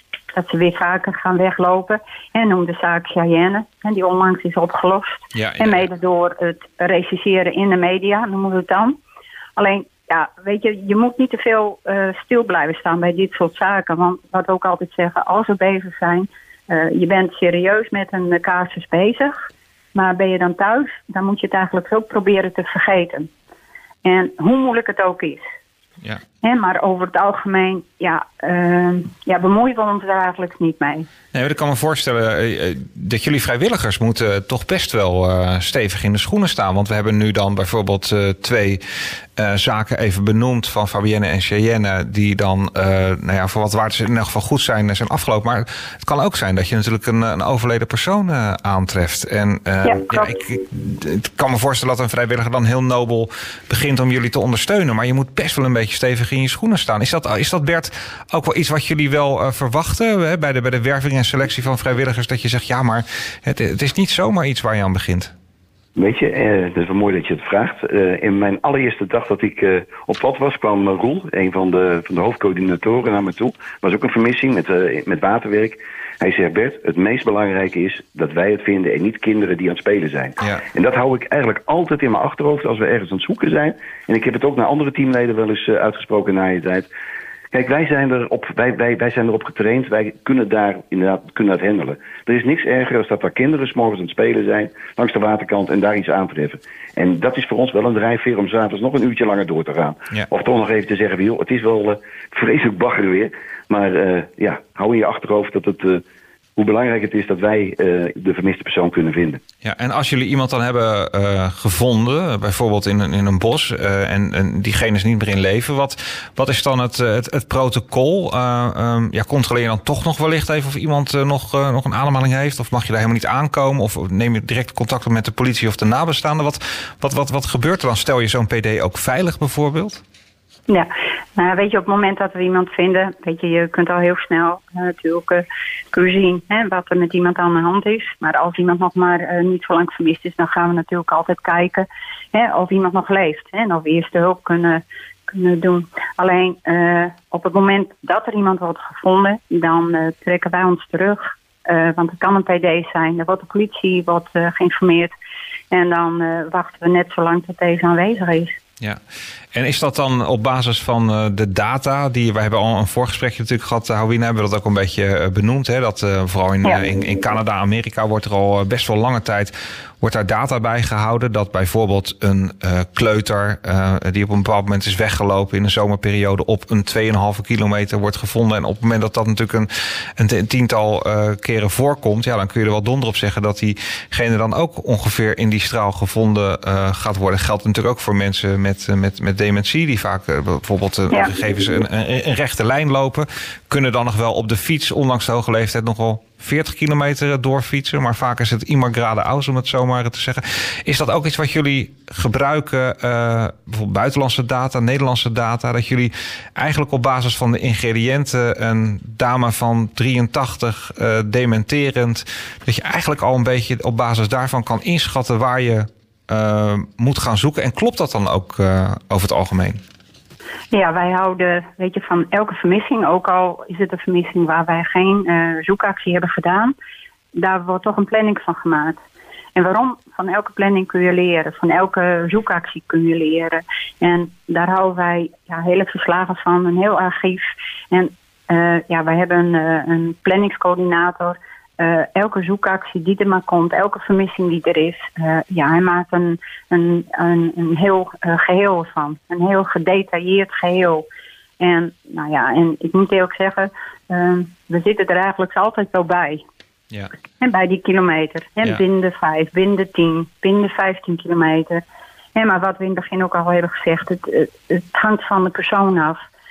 dat ze weer vaker gaan weglopen. En noem de zaak Cheyenne, en die onlangs is opgelost. Ja, en mede door het regisseren in de media, noemen we het dan. Alleen, ja, weet je, je moet niet te veel uh, stil blijven staan bij dit soort zaken. Want wat we ook altijd zeggen, als we bezig zijn, je bent serieus met een casus bezig maar ben je dan thuis, dan moet je het eigenlijk ook proberen te vergeten. En hoe moeilijk het ook is. Ja. Maar over het algemeen ja, uh, ja, bemoeien we ons daar eigenlijk niet mee. Nee, ik kan me voorstellen eh, eh, dat jullie vrijwilligers moeten toch best wel uh, stevig in de schoenen staan. Want we hebben nu dan bijvoorbeeld twee zaken even benoemd van Fabienne en Cheyenne. Die dan, nou ja, voor wat waard is in ieder geval goed zijn, zijn afgelopen. Maar het kan ook zijn dat je natuurlijk een, een overleden persoon aantreft. En ja, ja, ik, ik, ik, kan me voorstellen dat een vrijwilliger dan heel nobel begint om jullie te ondersteunen. Maar je moet best wel een beetje stevig in je schoenen staan. Is dat, is dat Bert, ook wel iets wat jullie wel verwachten hè, bij, de, bij de werving en selectie van vrijwilligers? Dat je zegt, ja, maar het, het is niet zomaar iets waar je aan begint. Weet je, eh, het is wel mooi dat je het vraagt. Uh, in mijn allereerste dag dat ik op pad was, kwam Roel, een van de, van de hoofdcoördinatoren, naar me toe. was ook een vermissing met, met waterwerk. Hij zegt, Bert, het meest belangrijke is dat wij het vinden en niet kinderen die aan het spelen zijn. Ja. En dat hou ik eigenlijk altijd in mijn achterhoofd als we ergens aan het zoeken zijn. En ik heb het ook naar andere teamleden wel eens uitgesproken na je tijd. Kijk, wij zijn, erop, wij, wij, wij zijn erop getraind. Wij kunnen daar inderdaad kunnen dat handelen. Er is niks erger dan dat er kinderen s'morgens aan het spelen zijn... langs de waterkant en daar iets aantreffen. En dat is voor ons wel een drijfveer om s'avonds nog een uurtje langer door te gaan. Ja. Of toch nog even te zeggen, joh, het is wel uh, vreselijk bagger weer. Maar uh, ja, hou in je achterhoofd dat het... Uh, hoe belangrijk het is dat wij uh, de vermiste persoon kunnen vinden. Ja, en als jullie iemand dan hebben gevonden, bijvoorbeeld in een, in een bos, en, en diegene is niet meer in leven, wat, wat is dan het, het, protocol? Um, ja, controleer je dan toch nog wellicht even of iemand nog, nog een ademhaling heeft? Of mag je daar helemaal niet aankomen? Of neem je direct contact op met de politie of de nabestaanden? Wat, wat, wat, wat gebeurt er dan? Stel je zo'n PD ook veilig bijvoorbeeld? Ja, nou, weet je, op het moment dat we iemand vinden, weet je, je kunt al heel snel uh, natuurlijk uh, zien hè, wat er met iemand aan de hand is. Maar als iemand nog maar uh, niet zo lang vermist is, dan gaan we natuurlijk altijd kijken hè, of iemand nog leeft. Hè, en of we eerste hulp kunnen, kunnen doen. Alleen op het moment dat er iemand wordt gevonden, dan trekken wij ons terug. want het kan een PD zijn, er wordt de politie wordt, geïnformeerd. En dan wachten we net zo lang tot deze aanwezig is. Ja, en is dat dan op basis van uh, de data die we hebben al een voorgesprekje natuurlijk gehad, uh, Howine, hebben we dat ook een beetje uh, benoemd. Hè? Dat vooral in, ja. in, in, Canada, Amerika wordt er al best wel lange tijd wordt daar data bij gehouden dat bijvoorbeeld een kleuter die op een bepaald moment is weggelopen in een zomerperiode op een 2,5 kilometer wordt gevonden. En op het moment dat dat natuurlijk een, een tiental keren voorkomt, ja, dan kun je er wel donder op zeggen dat diegene dan ook ongeveer in die straal gevonden gaat worden. Geldt natuurlijk ook voor mensen met, met, met dementie, die vaak uh, bijvoorbeeld uh, Ja. gegevens een, een, een rechte lijn lopen, kunnen dan nog wel op de fiets, ondanks de hoge leeftijd, nog wel 40 kilometer doorfietsen. Maar vaak is het immigrade aus, om het zo maar te zeggen. Is dat ook iets wat jullie gebruiken, uh, bijvoorbeeld buitenlandse data, Nederlandse data, dat jullie eigenlijk op basis van de ingrediënten een dame van 83 uh, dementerend, dat je eigenlijk al een beetje op basis daarvan kan inschatten waar je uh, moet gaan zoeken. En klopt dat dan ook uh, over het algemeen? Ja, wij houden, weet je, van elke vermissing, ook al is het een vermissing waar wij geen uh, zoekactie hebben gedaan, daar wordt toch een planning van gemaakt. En waarom? Van elke planning kun je leren, van elke zoekactie kun je leren. En daar houden wij ja, hele verslagen van, een heel archief. En ja, wij hebben een planningscoördinator. Uh, elke zoekactie die er maar komt, elke vermissing die er is, uh, ja, hij maakt een, een, een, een heel uh, geheel van. Een heel gedetailleerd geheel. En nou ja, en ik moet eerlijk zeggen, we zitten er eigenlijk altijd wel bij. Ja. En bij die kilometer. En Ja. binnen de vijf, binnen de tien, binnen de vijftien kilometer. En maar wat we in het begin ook al hebben gezegd, het, het, hangt van de persoon af.